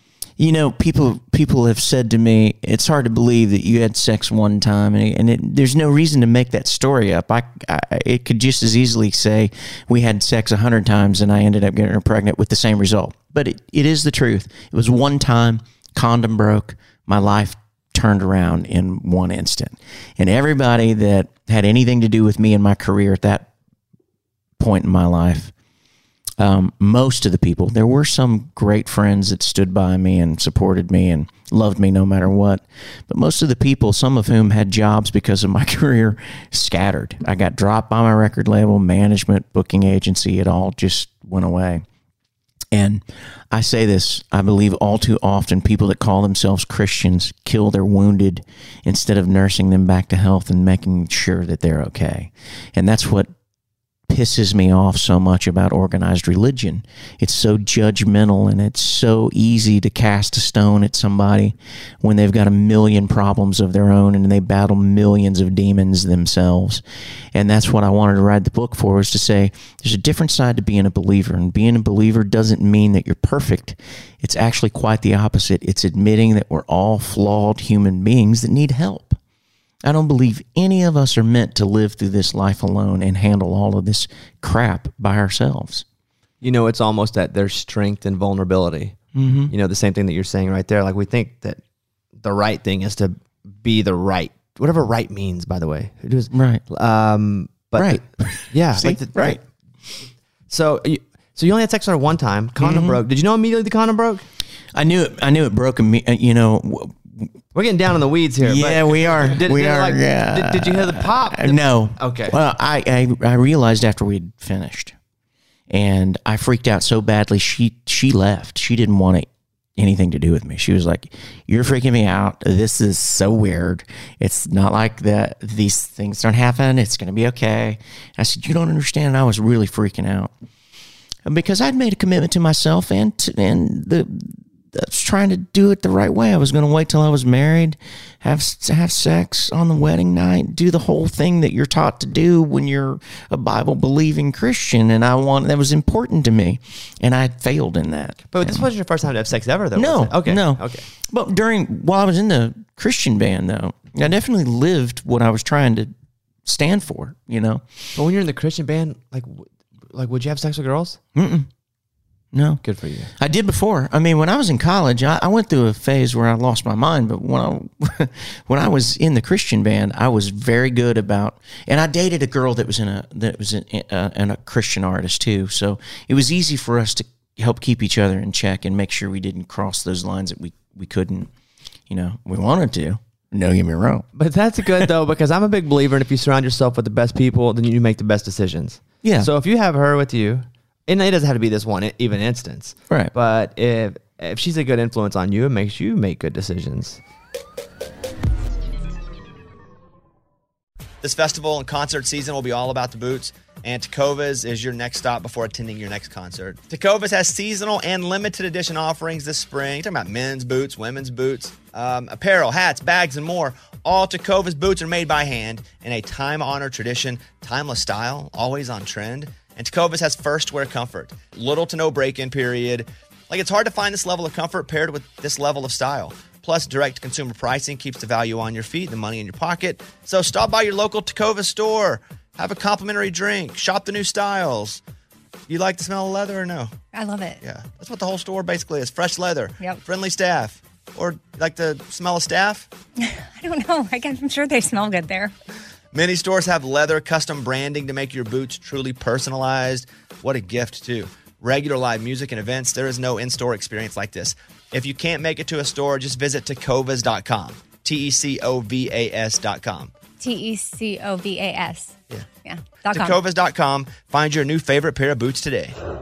You know, people people have said to me, it's hard to believe that you had sex one time, and, and it, there's no reason to make that story up. I, I it could just as easily say we had sex a hundred times, and I ended up getting her pregnant with the same result. But it, it is the truth. It was one time, condom broke, my life turned around in one instant, and everybody that had anything to do with me and my career at that point in my life, um, most of the people, there were some great friends that stood by me and supported me and loved me no matter what. But most of the people, some of whom had jobs because of my career, scattered. I got dropped by my record label, management, booking agency. It all just went away. And I say this, I believe all too often people that call themselves Christians kill their wounded instead of nursing them back to health and making sure that they're okay. And that's what pisses me off so much about organized religion. It's so judgmental and it's so easy to cast a stone at somebody when they've got a million problems of their own and they battle millions of demons themselves. And that's what I wanted to write the book for is to say there's a different side to being a believer and being a believer doesn't mean that you're perfect. It's actually quite the opposite. It's admitting that we're all flawed human beings that need help. I don't believe any of us are meant to live through this life alone and handle all of this crap by ourselves. You know, it's almost that there's strength and vulnerability. Mm-hmm. You know, the same thing that you're saying right there. Like we think that the right thing is to be the right, whatever right means. By the way, it was right. Um, but right, the, yeah, See? like the, right. So, you, so you only had sex with her one time. Condom mm-hmm. broke. Did you know immediately the condom broke? I knew it. I knew it broke. Uh, you know, we're getting down in the weeds here. Yeah, we are. Did, we did are. Like, yeah. Did, did, you hear the pop? Uh, no. Okay. Well, I, I I realized after we'd finished, and I freaked out so badly. She she left. She didn't want it, anything to do with me. She was like, "You're freaking me out. This is so weird. It's not like that. These things don't happen. It's going to be okay." I said, "You don't understand." And I was really freaking out because I'd made a commitment to myself and to, and the I was trying to do it the right way. I was going to wait till I was married, have have sex on the wedding night, do the whole thing that you're taught to do when you're a Bible believing Christian. And I want that was important to me, and I failed in that. But this wasn't your first time to have sex ever, though. No, okay, no, okay. But during while I was in the Christian band, though, I definitely lived what I was trying to stand for. You know. But when you're in the Christian band, like, like, would you have sex with girls? Mm-mm. No. Good for you. I did before. I mean, when I was in college, I, I went through a phase where I lost my mind. But when I when I was in the Christian band, I was very good about, and I dated a girl that was in a that was in, uh, and a Christian artist too. So it was easy for us to help keep each other in check and make sure we didn't cross those lines that we we couldn't. You know, we wanted to. Don't get me wrong. But that's good though, because I'm a big believer in if you surround yourself with the best people, then you make the best decisions. Yeah. So if you have her with you, and it doesn't have to be this one even instance, right? But if if she's a good influence on you, it makes you make good decisions. This festival and concert season will be all about the boots, and Tecovas is your next stop before attending your next concert. Tecovas has seasonal and limited edition offerings this spring. You're talking about men's boots, women's boots, um, apparel, hats, bags, and more. All Tecovas boots are made by hand in a time honored tradition, timeless style, always on trend. And Tecovas has first wear comfort, little to no break in period. Like it's hard to find this level of comfort paired with this level of style. Plus, direct consumer pricing keeps the value on your feet, the money in your pocket. So stop by your local Tecovas store, have a complimentary drink, shop the new styles. You like the smell of leather or no? I love it. Yeah, that's what the whole store basically is: fresh leather, yep. friendly staff, or like the smell of staff. I don't know. I am sure they smell good there. Many stores have leather custom branding to make your boots truly personalized. What a gift, too. Regular live music and events, there is no in store experience like this. If you can't make it to a store, just visit tecovas.com. T E C O V A S.com. T E C O V A S. Yeah. Yeah. Tecovas.com. Find your new favorite pair of boots today.